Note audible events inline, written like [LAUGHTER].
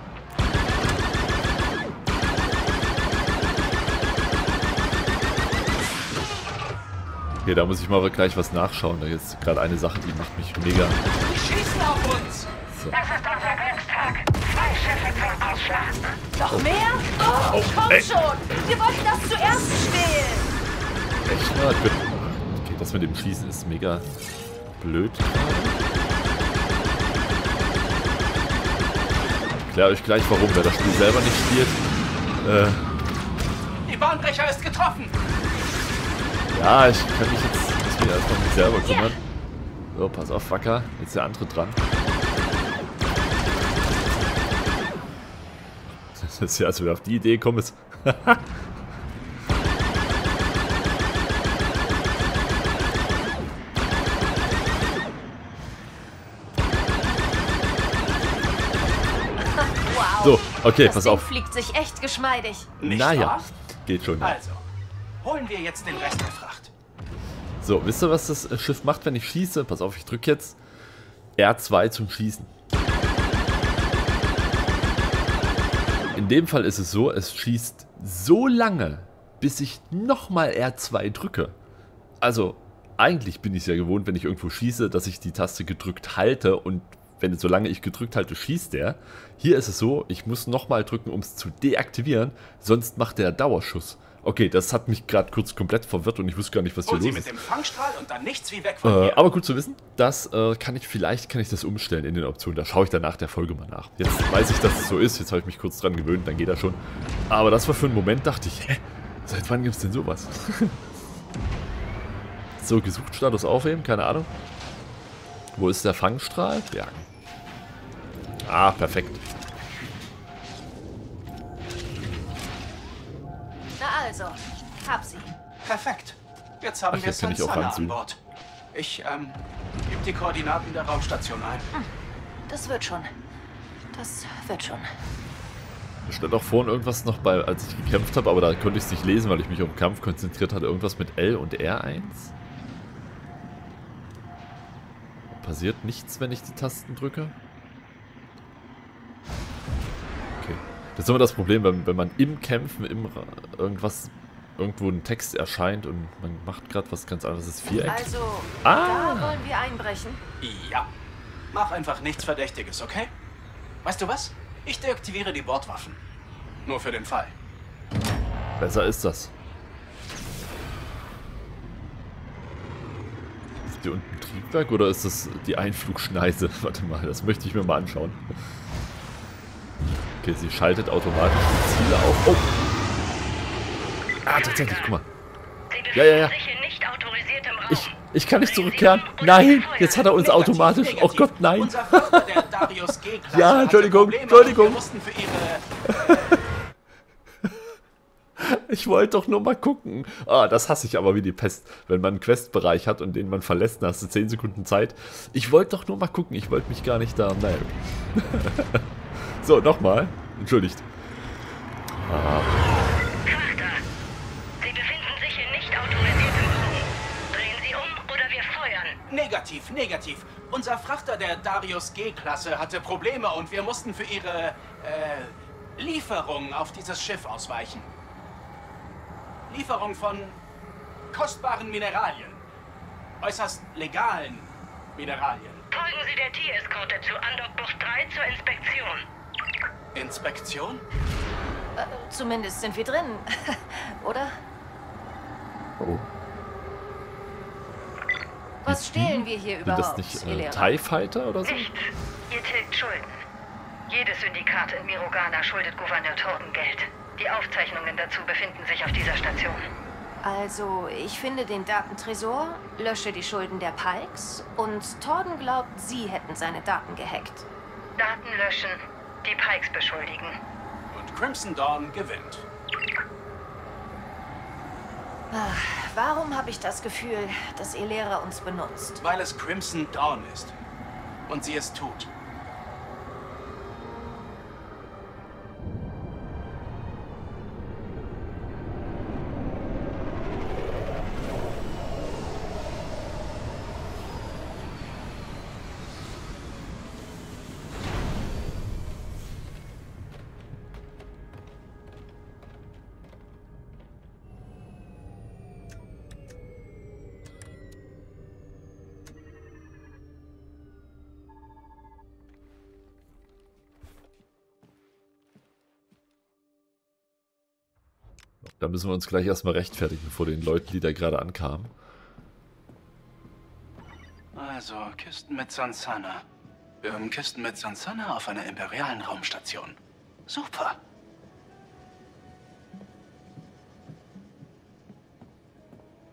Okay, da muss ich mal gleich was nachschauen. Da ist gerade eine Sache, die macht mich mega... Die schießen auf uns. Das ist unser Glückstag. Zwei Schiffe zum Ausschlachten. Noch mehr? Oh, komm ey. schon. Wir wollten das zuerst stehlen. Echt mal? Okay, das mit dem Schießen ist mega blöd. Ich erkläre euch gleich warum, wer das Spiel selber nicht spielt. Äh, Die Bahnbrecher ist getroffen. ja, ich kann mich jetzt muss mich erstmal um mich selber kümmern. So, pass auf, Wacker. Jetzt ist der andere dran. Das ist ja, als wir auf die Idee kommen, ist... Wow. So, okay, das pass Ding auf. fliegt sich echt geschmeidig. Nicht naja, wahr? geht schon. Also, holen wir jetzt den Rest der Fracht. So, wisst ihr, was das Schiff macht, wenn ich schieße? Pass auf, ich drücke jetzt R2 zum Schießen. Dem Fall ist es so, es schießt so lange, bis ich nochmal R2 drücke. Also, eigentlich bin ich es ja gewohnt, wenn ich irgendwo schieße, dass ich die Taste gedrückt halte und wenn solange ich gedrückt halte, schießt der. Hier ist es so, ich muss nochmal drücken, um es zu deaktivieren, sonst macht der Dauerschuss. Okay, das hat mich gerade kurz komplett verwirrt und ich wusste gar nicht, was hier Hol los ist. Äh, aber gut zu wissen, das äh, kann ich vielleicht kann ich das umstellen in den Optionen. Da schaue ich dann nach der Folge mal nach. Jetzt weiß ich, dass es so ist. Jetzt habe ich mich kurz dran gewöhnt, dann geht das schon. Aber das war für einen Moment, dachte ich, hä, seit wann gibt es denn sowas? [LAUGHS] so, gesucht Status aufheben, keine Ahnung. Wo ist der Fangstrahl? Bergen. Ah, perfekt. Also, hab sie. Perfekt. Jetzt haben Ach, wir jetzt kann ich auch an. Bord. Ich, ähm, gebe die Koordinaten der Raumstation ein. Das wird schon. Das wird schon. stand auch vorhin irgendwas noch bei, als ich gekämpft habe, aber da konnte ich es nicht lesen, weil ich mich den Kampf konzentriert hatte. Irgendwas mit L und R1. Passiert nichts, wenn ich die Tasten drücke? Okay. Das ist immer das Problem, wenn, wenn man im Kämpfen im irgendwas irgendwo ein Text erscheint und man macht gerade was ganz anderes. Das ist Viereck. Also, Ah. da wollen wir einbrechen. Ja. Mach einfach nichts Verdächtiges, okay? Weißt du was? Ich deaktiviere die Bordwaffen. Nur für den Fall. Besser ist das. Ist hier unten ein Triebwerk oder ist das die Einflugschneise? [LAUGHS] Warte mal, das möchte ich mir mal anschauen. Okay, sie schaltet automatisch die Ziele auf. Oh! Ah, tatsächlich, guck mal. Sie Ja, ja, ja. befinden sich in nicht autorisiertem Raum. Ich, ich kann nicht zurückkehren. Nein, jetzt hat er uns automatisch... Oh. Gott, nein. Unser Vater, der Darius G-Klasse, [LAUGHS] Ja, Entschuldigung, Entschuldigung. [LAUGHS] Ich wollte doch nur mal gucken. Ah, das hasse ich aber wie die Pest. Wenn man einen Questbereich hat und den man verlässt, dann hast du 10 Sekunden Zeit. Ich wollte doch nur mal gucken. Ich wollte mich gar nicht da... Okay. [LAUGHS] so, nochmal. Entschuldigt. Frachter. Sie befinden sich in nicht autorisiertem Raum. Drehen Sie um oder wir feuern. Negativ, negativ. Unser Frachter der Darius G-Klasse hatte Probleme und wir mussten für ihre äh, Lieferung auf dieses Schiff ausweichen. Lieferung von kostbaren Mineralien. Äußerst legalen Mineralien. Folgen Sie der T-Eskorte zu Andockbucht 3 zur Inspektion. Inspektion? Äh, zumindest sind wir drin. [LAUGHS] Oder? Oh. Was stehlen wir hier Sind überhaupt, das nicht äh? TIE Fighter oder so? Nichts. Ihr tilgt Schulden. Jedes Syndikat in Mirogana schuldet Gouverneur Torden Geld. Die Aufzeichnungen dazu befinden sich auf dieser Station. Also, ich finde den Datentresor, lösche die Schulden der Pikes und Torden glaubt, sie hätten seine Daten gehackt. Daten löschen, die Pikes beschuldigen. Und Crimson Dawn gewinnt. Warum habe ich das Gefühl, dass Ilera uns benutzt? Weil es Crimson Dawn ist. Und sie es tut. Da müssen wir uns gleich erstmal rechtfertigen vor den Leuten, die da gerade ankamen. Also, Kisten mit Sansana. Wir haben Kisten mit Sansana auf einer imperialen Raumstation. Super.